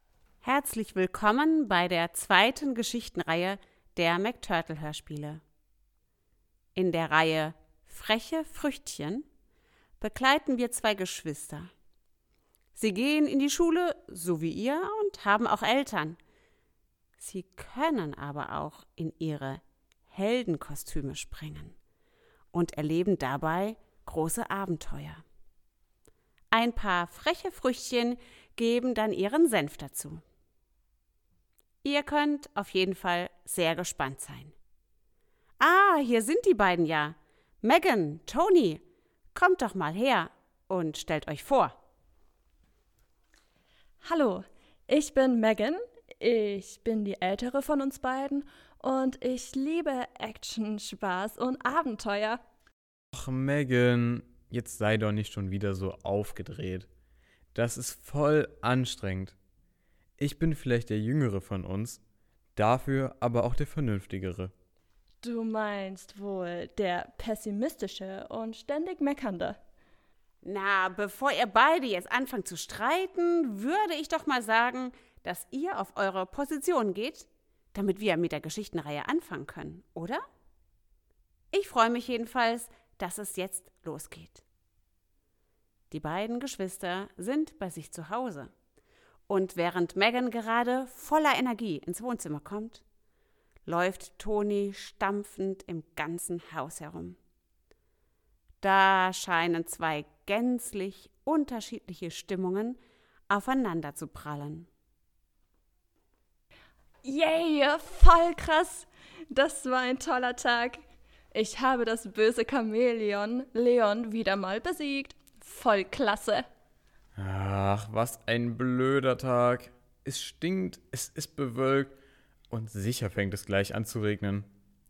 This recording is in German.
Herzlich willkommen bei der zweiten Geschichtenreihe der McTurtle-Hörspiele. In der Reihe Freche Früchtchen begleiten wir zwei Geschwister. Sie gehen in die Schule, so wie ihr, und haben auch Eltern. Sie können aber auch in ihre Heldenkostüme springen und erleben dabei große Abenteuer. Ein paar freche Früchtchen geben dann ihren Senf dazu. Ihr könnt auf jeden Fall sehr gespannt sein. Ah, hier sind die beiden ja. Megan, Tony, kommt doch mal her und stellt euch vor. Hallo, ich bin Megan. Ich bin die ältere von uns beiden und ich liebe Action, Spaß und Abenteuer. Ach, Megan, jetzt sei doch nicht schon wieder so aufgedreht. Das ist voll anstrengend. Ich bin vielleicht der Jüngere von uns, dafür aber auch der Vernünftigere. Du meinst wohl der pessimistische und ständig meckernde. Na, bevor ihr beide jetzt anfangt zu streiten, würde ich doch mal sagen, dass ihr auf eure Position geht, damit wir mit der Geschichtenreihe anfangen können, oder? Ich freue mich jedenfalls, dass es jetzt losgeht. Die beiden Geschwister sind bei sich zu Hause. Und während Megan gerade voller Energie ins Wohnzimmer kommt, läuft Toni stampfend im ganzen Haus herum. Da scheinen zwei gänzlich unterschiedliche Stimmungen aufeinander zu prallen. Yay, voll krass. Das war ein toller Tag. Ich habe das böse Chamäleon Leon wieder mal besiegt. Voll klasse. Ach, was ein blöder Tag. Es stinkt, es ist bewölkt und sicher fängt es gleich an zu regnen.